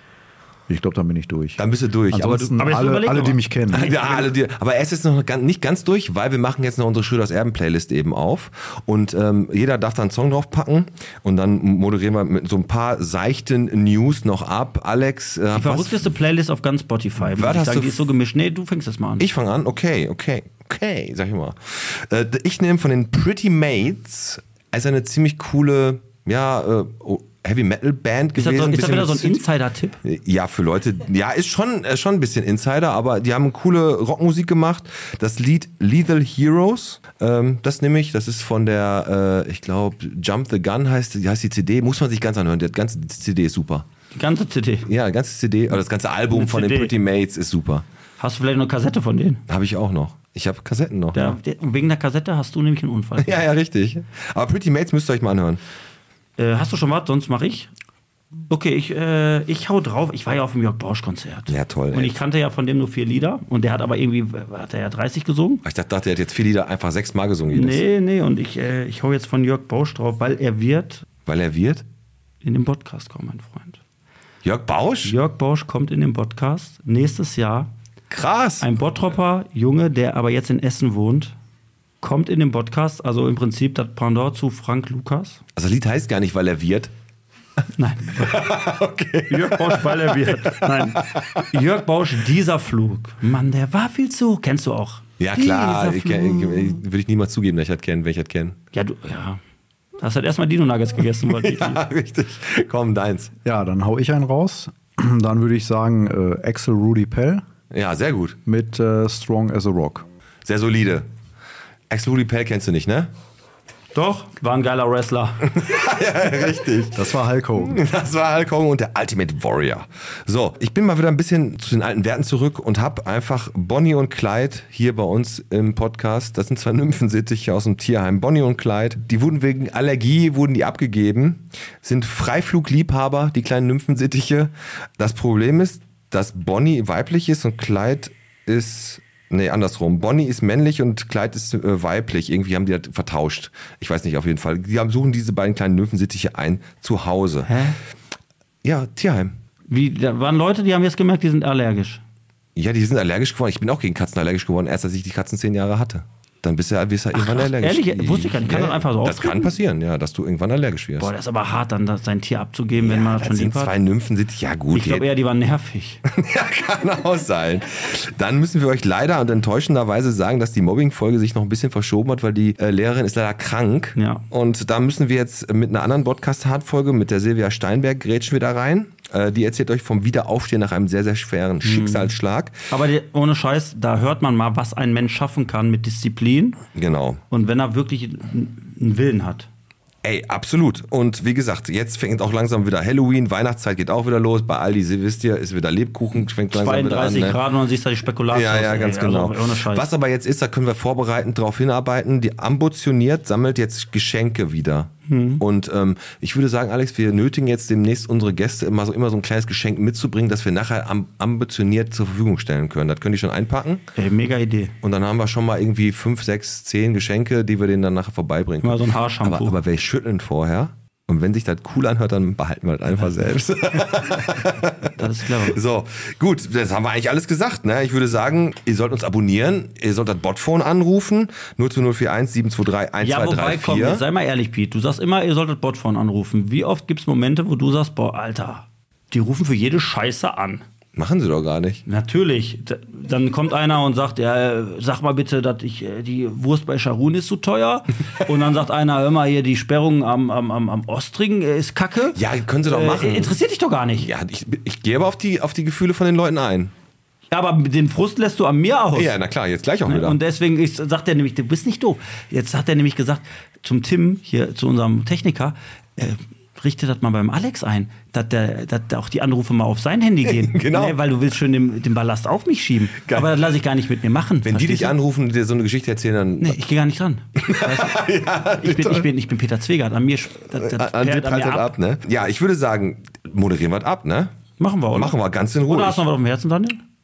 Ich glaube, dann bin ich durch. Dann bist du durch. Aber, du, Ansonsten aber jetzt alle, überleg alle doch die mal. mich kennen. ja, alle dir. aber er ist jetzt noch ganz, nicht ganz durch, weil wir machen jetzt noch unsere Schülers Erben-Playlist eben auf. Und ähm, jeder darf da einen Song draufpacken. Und dann moderieren wir mit so ein paar seichten News noch ab. Alex, äh, die verrückteste Playlist auf ganz Spotify. Muss Was ich hast sagen, du- die ist so gemischt. Nee, du fängst das mal an. Ich fange an, okay, okay, okay, sag ich mal. Äh, ich nehme von den Pretty Mates als eine ziemlich coole, ja, äh, oh, Heavy Metal Band ist das, gewesen. so, ist das bisschen wieder so ein mit Synth- Insider-Tipp? ja, für Leute, ja, ist schon, äh, schon ein bisschen Insider, aber die haben coole Rockmusik gemacht. Das Lied Lethal Heroes, ähm, das nehme ich, das ist von der, äh, ich glaube, Jump the Gun heißt, die- heißt die CD, muss man sich ganz anhören, die ganze CD ist super. Die ganze CD. Ja, die ganze CD, oder das ganze Album Eine von den CD. Pretty Mates ist super. Hast du vielleicht noch eine Kassette von denen? Habe ich auch noch. Ich habe Kassetten noch. Der, der, wegen der Kassette hast du nämlich einen Unfall. Ja, ja, richtig. Aber Pretty Mates müsst ihr euch mal anhören. Äh, hast du schon was? Sonst mache ich. Okay, ich, äh, ich hau drauf. Ich war ja auf dem Jörg Borsch Konzert. Ja, toll, Und ey. ich kannte ja von dem nur vier Lieder. Und der hat aber irgendwie, hat er ja 30 gesungen? Ich dachte, der hat jetzt vier Lieder einfach sechsmal gesungen. Jedes. Nee, nee. Und ich, äh, ich hau jetzt von Jörg Borsch drauf, weil er wird Weil er wird? in den Podcast kommen, mein Freund. Jörg Bausch? Jörg Borsch kommt in den Podcast nächstes Jahr. Krass. Ein Bottropper Junge, der aber jetzt in Essen wohnt, kommt in den Podcast. Also im Prinzip das Pendant zu Frank Lukas. Also das Lied heißt gar nicht, weil er wird. Nein. Jörg Bausch, weil er wird. Nein. Jörg Bausch, dieser Flug. Mann, der war viel zu. Kennst du auch? Ja, klar. Dieser Ich, kenn- Flug. ich, ich, würde ich niemals zugeben, dass ich das kenne, wenn ich das kenne. Ja, du, ja. Hast halt erstmal Dino Nuggets gegessen, wollte ich. Ja, richtig. Komm, deins. Ja, dann hau ich einen raus. Dann würde ich sagen, äh, Axel Rudy Pell Ja, sehr gut. mit äh, Strong as a Rock. Sehr solide. Axel Rudy Pell kennst du nicht, ne? Doch, war ein geiler Wrestler. Richtig. Das war Hulk Hogan. Das war Hulk Hogan und der Ultimate Warrior. So, ich bin mal wieder ein bisschen zu den alten Werten zurück und habe einfach Bonnie und Clyde hier bei uns im Podcast. Das sind zwei Nymphensittiche aus dem Tierheim. Bonnie und Clyde, die wurden wegen Allergie, wurden die abgegeben, sind Freiflugliebhaber, die kleinen Nymphensittiche. Das Problem ist, dass Bonnie weiblich ist und Clyde ist Nee, andersrum. Bonnie ist männlich und Clyde ist äh, weiblich. Irgendwie haben die das vertauscht. Ich weiß nicht, auf jeden Fall. Die haben, suchen diese beiden kleinen Nymphensittiche ein zu Hause. Hä? Ja, Tierheim. Wie, da waren Leute, die haben jetzt gemerkt, die sind allergisch. Ja, die sind allergisch geworden. Ich bin auch gegen Katzen allergisch geworden, erst als ich die Katzen zehn Jahre hatte. Dann bist du ja bist du irgendwann allergisch. ehrlich? Wusste ich gar nicht. Kann Ja, das einfach so Das auftreten? kann passieren, ja, dass du irgendwann allergisch wirst. Boah, das ist aber hart, dann das, sein Tier abzugeben, wenn man das das schon sind lieb zwei hat. Nymphensittiche. Ja, gut. Ich glaube die- eher, die waren nervig. ja, kann auch sein. Dann müssen wir euch leider und enttäuschenderweise sagen, dass die Mobbing-Folge sich noch ein bisschen verschoben hat, weil die äh, Lehrerin ist leider krank. Ja. Und da müssen wir jetzt mit einer anderen Podcast-Hard-Folge, mit der Silvia Steinberg, grätschen wir da rein. Äh, die erzählt euch vom Wiederaufstehen nach einem sehr, sehr Mhm. schweren Schicksalsschlag. Aber die, ohne Scheiß, da hört man mal, was ein Mensch schaffen kann mit Disziplin Genau. und wenn er wirklich einen einen Willen hat. Ey, absolut. Und wie gesagt, jetzt fängt auch langsam wieder Halloween, Weihnachtszeit geht auch wieder los. Bei Aldi, Sie wisst ihr, ist wieder Lebkuchen, fängt langsam wieder an. 32 ne? Grad und dann siehst du da die Spekulatius. Ja, ja, Ey, ganz also genau. Ohne Scheiß. Was aber jetzt ist, da können wir vorbereitend drauf hinarbeiten. Die ambitioniert sammelt jetzt Geschenke wieder. Hm. Und ähm, ich würde sagen, Alex, wir nötigen jetzt demnächst unsere Gäste immer so, immer so ein kleines Geschenk mitzubringen, das wir nachher am, ambitioniert zur Verfügung stellen können. Das können die schon einpacken. Ey, mega Idee. Und dann haben wir schon mal irgendwie fünf, sechs, zehn Geschenke, die wir denen dann nachher vorbeibringen. Mal so ein können. Haarshampoo. Aber, aber wir schütteln vorher. Und wenn sich das cool anhört, dann behalten wir das einfach selbst. Das ist clever. So, gut, das haben wir eigentlich alles gesagt. Ne? Ich würde sagen, ihr sollt uns abonnieren, ihr sollt das Botphone anrufen, 02041 723 Ja, wobei, komm, jetzt 1234. sei mal ehrlich, Piet. Du sagst immer, ihr solltet Botphone anrufen. Wie oft gibt es Momente, wo du sagst, boah, Alter, die rufen für jede Scheiße an? Machen sie doch gar nicht. Natürlich. D dann kommt einer und sagt, ja, äh, sag mal bitte, dass ich äh, die Wurst bei Scharun ist zu teuer. und dann sagt einer, hör mal hier, die Sperrung am, am, am, am Ostring äh, ist kacke. Ja, können sie doch Äh, machen. Interessiert dich doch gar nicht. Ja, ich, ich gehe aber auf die, auf die Gefühle von den Leuten ein. Ja, aber den Frust lässt du an mir aus. Ja, na klar, jetzt gleich auch Ne? wieder. Und deswegen ich, sagt er nämlich, du bist nicht doof. Jetzt hat er nämlich gesagt zum Tim, hier zu unserem Techniker, äh, richte das mal beim Alex ein, dass, der, dass der auch die Anrufe mal auf sein Handy gehen. Genau. Ne, weil du willst schön den, den Ballast auf mich schieben. Geil. Aber das lasse ich gar nicht mit mir machen. Wenn die Verstehst dich du? anrufen und dir so eine Geschichte erzählen, dann. Nee, ich gehe gar nicht ran. Weißt du? ich, bin, ich, bin, ich bin Peter Zwegert. An mir sch- das, das An dir perlt an prallt mir das ab. ab, ne? Ja, ich würde sagen, moderieren wir das ab, ne? Machen wir, oder? Machen wir ganz in Ruhe. Oder hast du noch was auf dem Herzen, Daniel?